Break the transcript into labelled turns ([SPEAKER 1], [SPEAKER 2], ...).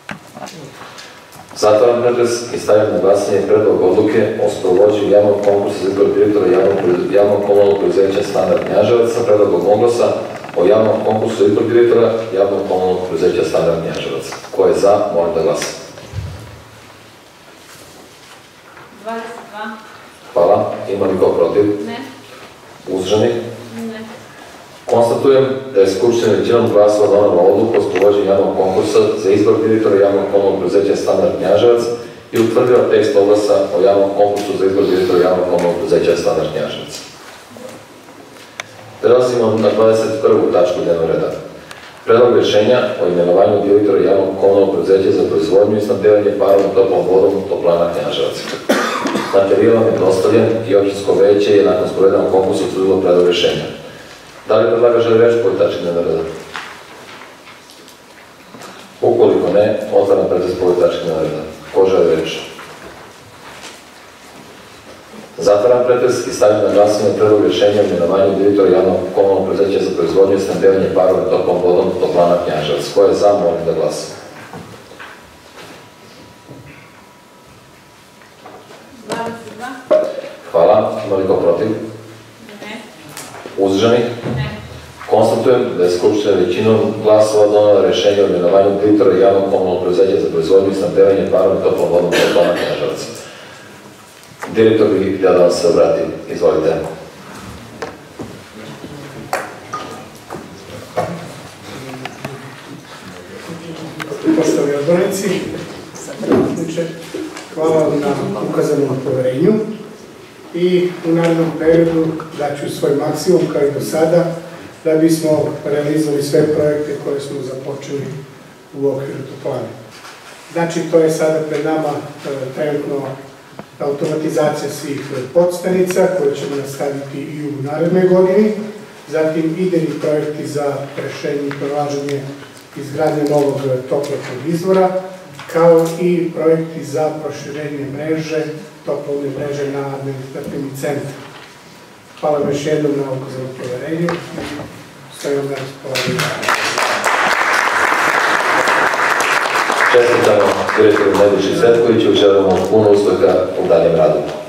[SPEAKER 1] Zatvaram pretres i stavljam na glasanje predlog odluke o sprovođenju javnog konkursa za izbor direktora javnog, komunalnog preduzeća Standard Knjaževac sa predlogom oglasa o javnom konkursu za izbor direktora javnog komunalnog preduzeća Standard Knjaževac. Ko je za, molim da glasa.
[SPEAKER 2] 22.
[SPEAKER 1] Hvala. Ima li ko protiv?
[SPEAKER 2] Ne.
[SPEAKER 1] Uzdržani? Konstatujem da je Skupština većinom glasova donala odluku o sprovođenju javnog konkursa za izbor direktora javnog komunalnog preduzeća Standard Knjaževac i utvrdila tekst oglasa o javnom konkursu za izbor direktora javnog komunalnog preduzeća Standard Knjaževac. Prelazimo na 21. tačku dnevnog reda. Predlog rješenja o imenovanju direktora javnog komunalnog preduzeća za proizvodnju i snabdevanje parom toplom vodom toplana Knjaževac. Materijal vam je dostavljen i općinsko veće je nakon sprovedenog konkursa utvrdilo predlog rješenja. Da li predlaga želi reč po ovoj tački dnevnog reda? Ukoliko ne, otvaram pretres po ovoj tački dnevnog reda. Ko želi reč? Zatvaram pretres i stavljam na glasanje predlog rješenja o imenovanju direktora javnog komunalnog preduzeća za proizvodnju i snabdevanje parove toplom vodom toplana Knjaževac. Ko je za, molim da glasa.
[SPEAKER 2] 22.
[SPEAKER 1] Hvala. Ima li ko protiv?
[SPEAKER 2] Ne.
[SPEAKER 1] Uzdržani? Konstatujem da je Skupština većinom glasova donala rješenje o imenovanju direktora javnog komunalnog preduzeća za proizvodnju i snabdevanje parom i toplom vodom toplana Knjaževac. Direktor bi htio da vam se obrati. Izvolite.
[SPEAKER 3] Poštovani odbornici, hvala vam na ukazanom poverenju i u narednom periodu daću svoj maksimum kao i do sada da bismo realizovali sve projekte koje smo započeli u okviru toplane. Znači, to je sada pred nama e, trenutno automatizacija svih podstanica koje ćemo nastaviti i u narednoj godini, zatim idejni projekti za rešenje i pronalaženje izgradnje novog toplotnog izvora, kao i projekti za proširenje mreže, toplovne mreže na administrativni centar. Hvala vam još jednom na ukazanom poverenju i stojim na raspolaganju.
[SPEAKER 1] Čestitamo direktoru Nebojši Svetkoviću želimo puno uspeha u daljem radu.